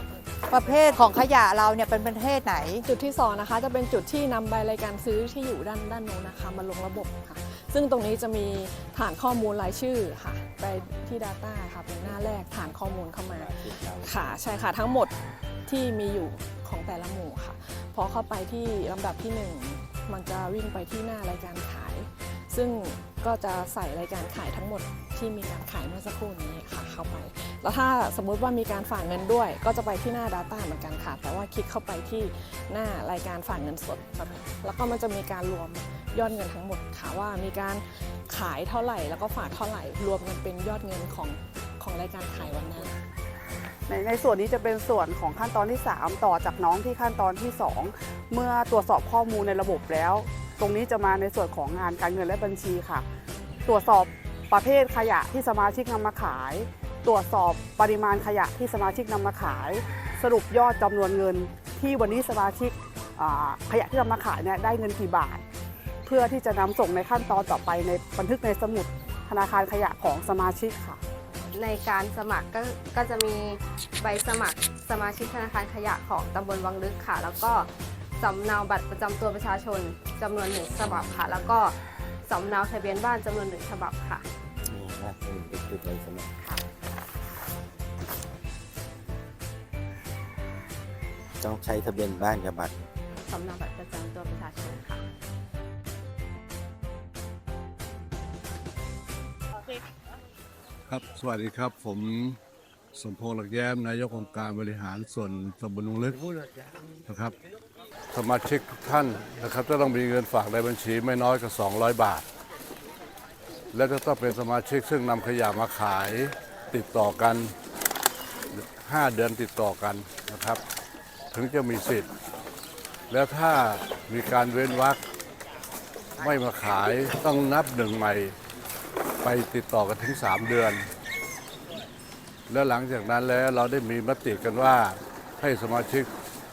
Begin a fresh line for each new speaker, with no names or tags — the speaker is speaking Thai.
ประเภทของขยะเราเนี่ยเป็นประเภทไหน
จุดที่สองนะคะจะเป็นจุดที่นำใบรายการซื้อที่อยู่ด้านด้านโน้นนะคะ มาลงระบบค่ะ ซึ่งตรงนี้จะมีฐานข้อมูลรายชื่อค่ะ ไปที่ Data ค่ะเป็นหน้าแรกฐานข้อมูลเข้ามาค่ะใช่ค่ะทั้งหมดที่มีอยู่ของแต่ละหมู่ค่ะพอเข้าไปที่ลำดับที่ 1 มันจะวิ่งไปที่หน้ารายการขาย ซึ่งก็จะใส่รายการขายทั้งหมดที่มีการขายเมื่อสักครู่นี้ค่ะเข้าไป แล้วถ้าสมมุติว่ามีการฝากเงินด้วย ก็จะไปที่หน้า Data เหมือนกันค่ะ แต่ว่าคลิกเข้าไปที่หน้ารายการฝากเงินสด แล้วก็มันจะมีการรวมยอดเงินทั้งหมดค่ะว่ามีการขายเท่าไหร่ แล้วก็ฝากเท่าไหร่ รวมกันเป็นยอดเงินของของรายการขายวันนั้น
ในในส่วนนี้จะเป็นส่วนของขั้นตอนที่ 3 ต่อจากน้องที่ขั้นตอนที่ 2 เมื่อตรวจสอบข้อมูลในระบบแล้ว ตรงนี้จะมาในส่วนของงานการเงินและบัญชีค่ะ ตรวจสอบประเภทขยะที่สมาชิกนำมาขาย ตรวจสอบปริมาณขยะที่สมาชิกนำมาขาย สรุปยอดจำนวนเงิน ที่วันนี้สมาชิกขยะที่นำมาขายเนี่ยได้เงินกี่บาท เพื่อที่จะนำส่งในขั้นตอนต่อไปในบันทึกในสมุดธนาคารขยะของสมาชิกค่ะ
ในการสมัครก็ก็จะมีใบสมัครสมาชิกธนาคารขยะของตำบลวังลึกค่ะ แล้วก็ สำเนาบัตรประจำตัวประชาชนจำนวนหนึ่งฉบับค่ะ แล้วก็สำเนาทะเบียนบ้านจำนวนหนึ่งฉบับค่ะ
นี่นะเป็นจุดเลยสมัคร
ค่ะ
ต้องใช้ทะเบียนบ้านกับบัตร
สำเนาบัตรประจำตัวประชาชนค่ะ
ครับสวัสดีครับ ผมสมพงษ์หลักแย้มนายกองค์การบริหารส่วนตำบลลุงลึกนะครับ สมาชิกทุกท่านนะครับจะต้องมีเงินฝากในบัญชีไม่น้อยกว่า200 บาท และจะต้องเป็นสมาชิกซึ่งนำขยะมาขายติดต่อกัน 5 เดือนติดต่อกันนะครับ ถึงจะมีสิทธิ์ แล้วถ้ามีการเว้นวรรคไม่มาขายต้องนับหนึ่งใหม่ ไปติดต่อกันถึง 3 เดือน แล้วหลังจากนั้นแล้วเราได้มีมติกันว่าให้สมาชิก